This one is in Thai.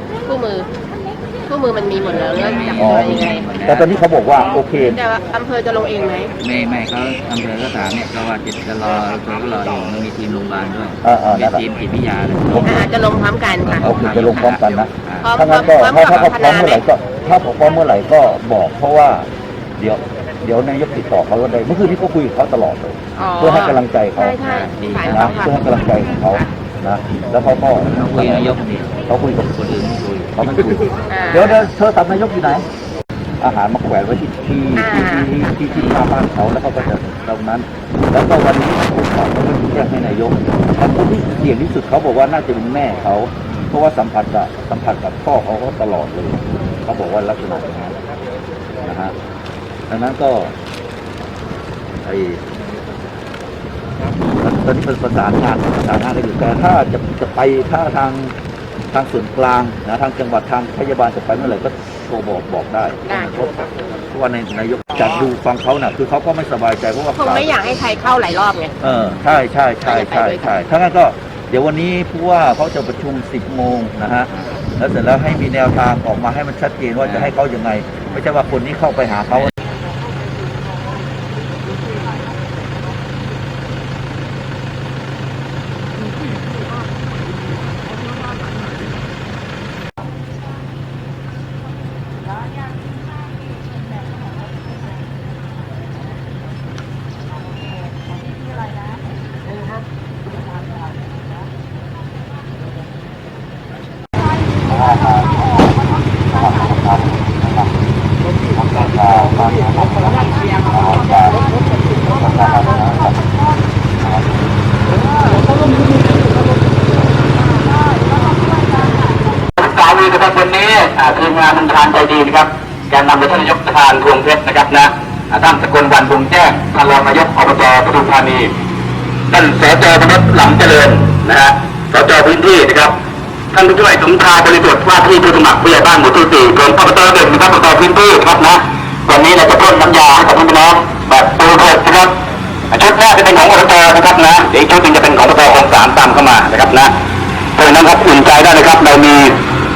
คู่มือคู่มือมันมีหมดแล้วเรื่องจับอ๋อตัวยังไงแต่ตอนนี้เขาบอกว่าโอเคแต่ว่าอำเภอจะลงเองไหมไม่ไม่เขาอำเภอก็ถามเนี่ยก็ว่าจะจะรออำเภอก็รออยู่มันมีทีมโรงพยาบาลด้วยเออเออเป็นทีมจิตวิทยาเลยอาจจะลงพร้อมกันค่ะโอเคจะลงพร้อมกันนะพร้อมถ้างั้นก็พร้อมถ้าถ้ากัเขาบพร้อมเมื่อไหร่พัฒนาก็ถ้าเขาพร้อมเมื่อไหร่ก็บอกเพราะว่าเดี๋ยว เดี๋ยวนายกติดต่อเขาก็ได้เมื่อคืนนี้ก็คุยกับเขาตลอดเลย เพื่อให้กำลังใจเขาใช่ใช่ฝ่ายนะเขาค่ะเพื่อให้กำลังใจของเขานะแล้วเขาก็เขาคุยนายกคนเดียวเขาคุยกับคนอื่นไม่คุยเขาไม่คุยอ่าเดี๋ยวเดี๋ยวเธอทำนายกอยู่ไหนอาหารมาแขวนไว้ที่ที่ที่ที่ที่ที่หน้าบ้านเขาแล้วเขาก็จะตรงนั้น แล้วก็วันนี้ผมขอเขาไม่แจ้งให้นายกแต่คนที่เสี่ยงที่สุดเขาบอกว่าน่าจะเป็นแม่เขา เพราะว่าสัมผัสกับสัมผัสกับพ่อเขาก็ตลอดเลย เขาบอกว่าลักษณะอย่างนั้นนะฮะ ดังนั้นก็ไอตอนนี้เป็นประสานงานประสานงานกันอยู่แต่ถ้าจะจะไปถ้าทางทางส่วนกลางนะทางจังหวัดทางพยาบาลจะไปเมื่อไหร่ก็โทรบอกบอกได้ได้เพราะเพราะว่าในนายกจากดูฟังเขาน่ะคือเขาก็ไม่สบายใจเพราะว่าคงไม่อยากให้ใครเข้าหลายรอบไงเออใช่ใช่ใช่ใช่ใช่ถ้างั้นก็เดี๋ยววันนี้ผู้ว่าเขาจะประชุม 10 โมงนะฮะแล้วเสร็จแล้วให้มีแนวทางออกมาให้มันชัดเจนว่าจะให้เขายังไง ไม่ใช่ว่าคนนี้เข้าไปหาเขา ครับวันนี้ทีมงานธนาคารใจดีนะครับแกนนำโดยท่านนายกสภาพวงเพชรนะครับนะท่านสกลวันวงแจ้งท่านรองนายกอบจปทุมธานีท่านสจพนหลังเจริญนะฮะสจพื้นที่นะครับท่านผู้ช่วยสมชายบริสุทธิ์ว่าที่ผู้สมัครผู้ใหญ่บ้านหมู่ที่สี่กรมอบตหนึ่งนะครับอบตพื้นที่ครับนะวันนี้เราจะพ่นน้ำยาให้กับพี่น้องแบบปูเพิดนะครับชุดแรกจะเป็นของอบตนะครับนะเดี๋ยวอีกชุดหนึงจะเป็นของอบตคลองสามตามเข้ามานะครับนะเพราะนั้นครับอุ่นใจได้นะครับเรามี